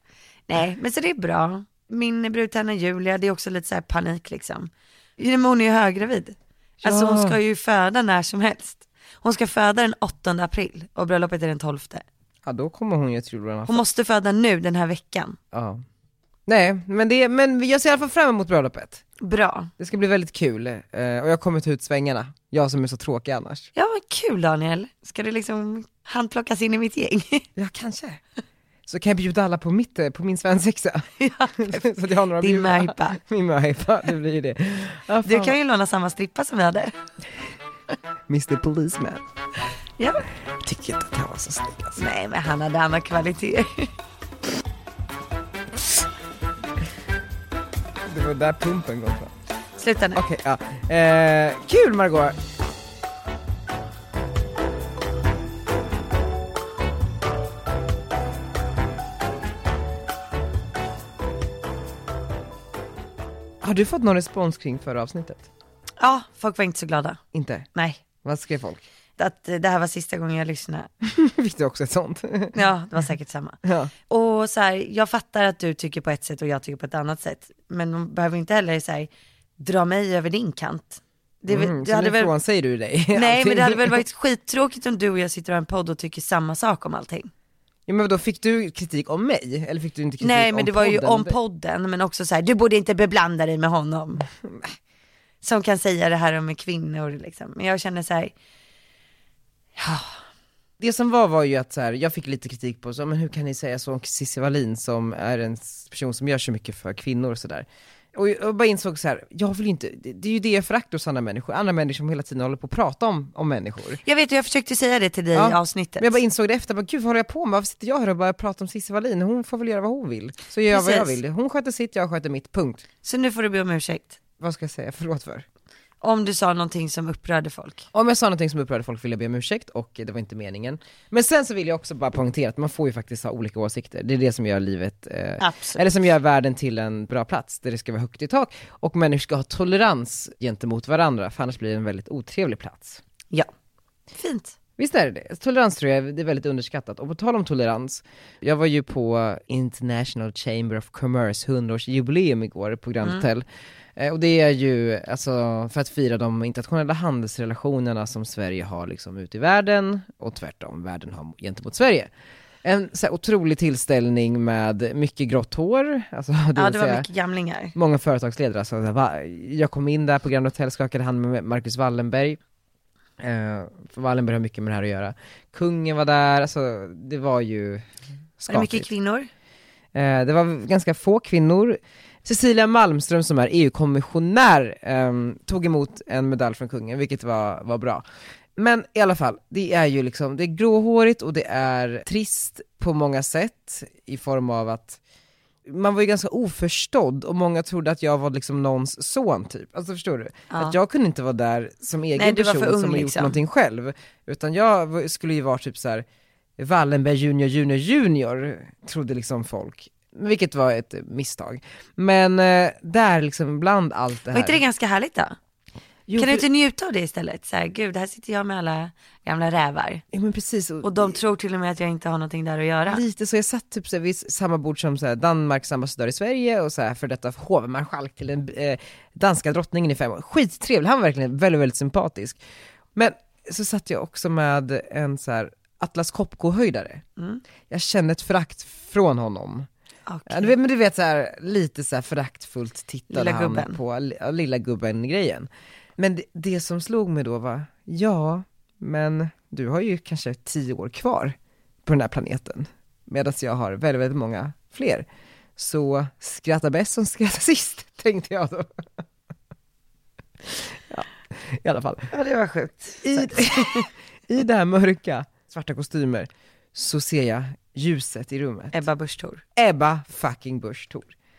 Nej men så det är bra. Min brudtärna Julia, det är också lite så här panik liksom. Nej, men hon är ju höggravid. Alltså Ja. hon ska ju föda när som helst. Hon ska föda den 8 april och bröllopet är den 12. Ja, då kommer hon ju till julbröllopet. Hon måste föda nu den här veckan. Ja. Nej, men, det, men jag ser i alla fall fram emot bröllopet. Bra. Det ska bli väldigt kul. eh, och jag kommer ta ut svängarna. Jag som är så tråkig annars. Ja vad kul Daniel. Ska du liksom handplockas in i mitt gäng? Ja, kanske. Så kan jag bjuda alla på, mitt, eh, på min svensexa. ja. så att jag har några att Din bjuda. möhippa. Min möhippa, det blir ju det. Ja, Du fan. kan ju låna samma strippa som vi hade. Mr Policeman. Ja. Jag tycker inte att han var så snygg alltså. Nej men han hade andra kvaliteter. Det var där pumpen går ifrån. Sluta nu. Okej, ja. Eh, kul Margot Har du fått någon respons kring förra avsnittet? Ja, folk var inte så glada. Inte? Nej. Vad skrev folk? Att eh, det här var sista gången jag lyssnade. Fick du också ett sånt? Ja, det var säkert samma. ja. Och så här, jag fattar att du tycker på ett sätt och jag tycker på ett annat sätt. Men man behöver inte heller så här, dra mig över din kant. Det, är väl- Mm, det så hade nu väl, frånsäger du dig nej men allting. det hade väl varit skittråkigt om du och jag sitter och har en podd och tycker samma sak om allting. Ja, men då fick du kritik om mig? Eller fick du inte kritik nej om men det var ju podden? om podden men också så här, du borde inte beblanda dig med honom. Som kan säga det här om kvinnor liksom. Men jag känner så här, Det som var var ju att så här, jag fick lite kritik på så, men hur kan ni säga så om Cissi Wallin som är en s- person som gör så mycket för kvinnor och sådär. Och jag bara insåg så här, jag vill inte, det, det är ju det jag föraktar hos andra människor, andra människor som hela tiden håller på att prata om, om människor. jag vet jag försökte säga det till dig Ja, i avsnittet. Men jag bara insåg det efter, bara, gud vad håller jag på med? Varför sitter jag här och bara pratar om Cissi Wallin? Hon får väl göra vad hon vill. Så gör jag vad jag Precis. vill. Hon sköter sitt, jag sköter mitt, punkt. Så nu får du be om ursäkt. Vad ska jag säga? Förlåt för. Om du sa någonting som upprörde folk. Om jag sa någonting som upprörde folk vill jag be om ursäkt och eh, det var inte meningen. Men sen så vill jag också bara poängtera att man får ju faktiskt ha olika åsikter. Det är det som gör livet, eh, Absolut. eller som gör världen till en bra plats där det ska vara högt i tak. Och människor ska ha tolerans gentemot varandra, för annars blir det en väldigt otrevlig plats. Ja. Fint. Visst är det det? Tolerans tror jag det är väldigt underskattat. Och på tal om tolerans, jag var ju på International Chamber of Commerce 100-årsjubileum igår på Grand Mm. Hotel. Eh, Och det är ju alltså, för att fira de internationella handelsrelationerna som Sverige har liksom ute i världen och tvärtom, världen har gentemot Sverige. En så här otrolig tillställning med mycket grått hår, alltså, det Ja vill det var säga, mycket gamlingar. många företagsledare. Alltså, så här, va- jag kom in där på Grand Hotel, skakade hand med Marcus Wallenberg. Eh, för Wallenberg har mycket med det här att göra. Kungen var där, alltså det var ju Var det skapligt. mycket kvinnor? Eh, det var ganska få kvinnor. Cecilia Malmström som är EU-kommissionär ehm, tog emot en medalj från kungen, vilket var, var bra. Men i alla fall, det är ju liksom, det är gråhårigt och det är trist på många sätt i form av att man var ju ganska oförstådd och många trodde att jag var liksom någons son typ. Alltså förstår du? Att jag kunde inte vara där som egen Nej, du var person för ung, som har gjort liksom. någonting själv. Utan jag var- skulle ju vara typ så här Wallenberg junior, junior, junior, trodde liksom folk. Vilket var ett eh, misstag. Men eh, där liksom bland allt det här. Var inte det ganska härligt då? jo, kan du för- inte njuta av det istället? Så här, gud här sitter jag med alla gamla rävar. Ja men precis. Och, Och de tror till och med att jag inte har någonting där att göra. Lite så, jag satt typ så här vid samma bord som så här Danmarks ambassadör i Sverige och så här för detta hovmarskalk till den eh, danska drottningen i fem år. Skittrevlig, han var verkligen väldigt, väldigt sympatisk. Men så satt jag också med en så här Atlas Copco-höjdare. Mm. Jag kände ett förakt från honom. Okej. Ja, du vet, men du vet så här, lite så här föraktfullt tittade Lilla han gubben. på li- ja, lilla gubben grejen. Men det, det som slog mig då var, ja, men du har ju kanske tio år kvar på den här planeten, medan jag har väldigt, väldigt många fler. Så skratta bäst som skrattar sist, tänkte jag då. ja, i alla fall. Ja det var sjukt. I, I det här mörka, svarta kostymer, så ser jag ljuset i rummet. Ebba Busch Thor. Ebba fucking Busch Thor.